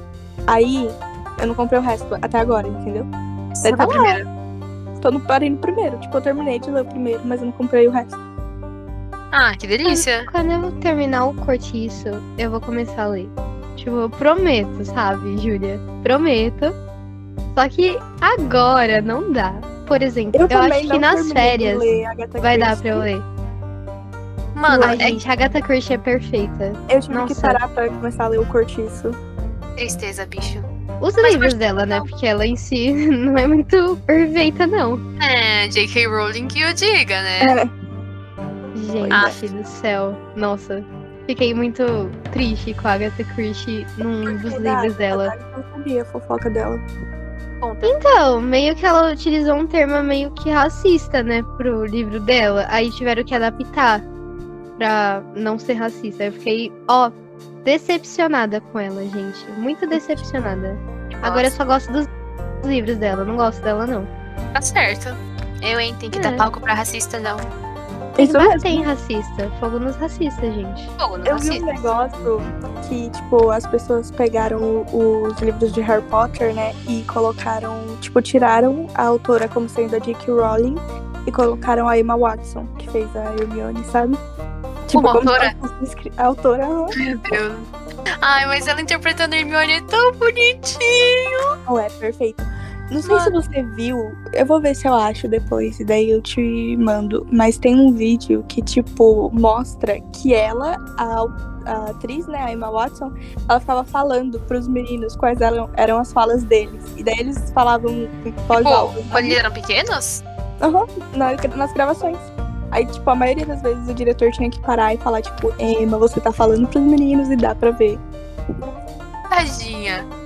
Aí, eu não comprei o resto até agora, entendeu? Só tá da lá. primeira. Tô no, parei no primeiro. Tipo, eu terminei de ler o primeiro, mas eu não comprei o resto. Ah, que delícia. Quando eu terminar o cortiço, eu vou começar a ler. Tipo, eu prometo, sabe, Júlia? Prometo. Só que agora não dá. Por exemplo, eu, acho que nas férias vai dar pra eu ler. Mano, Ai, é gente, a Agatha Christie é perfeita. Eu tive que Nossa. parar pra começar a ler o Cortiço. é tristeza, bicho. Os Mas livros acho que dela, né? não. Porque ela em si não é muito perfeita, não. É, J.K. Rowling que o diga, né? É. Gente Ah. do céu. Nossa. Fiquei muito triste com a Agatha Christie num dos livros dela. Eu não sabia a fofoca dela. Conta. Então, meio que ela utilizou um termo meio que racista, né, pro livro dela. Aí tiveram que adaptar pra não ser racista. Eu fiquei, ó, decepcionada com ela, gente. Muito decepcionada. Agora eu Nossa, só gosto dos livros dela, não gosto dela, não. tá certo. Eu, hein, tem que É. dar palco pra racista, não. Tem, Isso mesmo. tem racista. Fogo nos racistas, gente. Fogo no Eu vi um racista. negócio que, tipo, as pessoas pegaram o- os livros de Harry Potter, né? E colocaram, tipo, tiraram a autora como sendo a J.K. Rowling e colocaram a Emma Watson, que fez a Hermione, sabe? Tipo, Como se autora? ela fosse escri- A autora. Meu Deus. Ai, mas ela interpretando a Hermione é tão bonitinho. Não é, perfeito. Não sei se você viu, eu vou ver se eu acho depois, e daí eu te mando. Mas tem um vídeo que, tipo, mostra que ela, a, au- a atriz, né, a Emma Watson, ela ficava falando pros meninos quais eram, eram as falas deles. E daí eles falavam em voz Pô, alta, sabe? quando eles eram pequenos? Aham, na- nas gravações. Aí, tipo, a maioria das vezes o diretor tinha que parar e falar, tipo, Emma, você tá falando pros meninos e dá pra ver. Tadinha.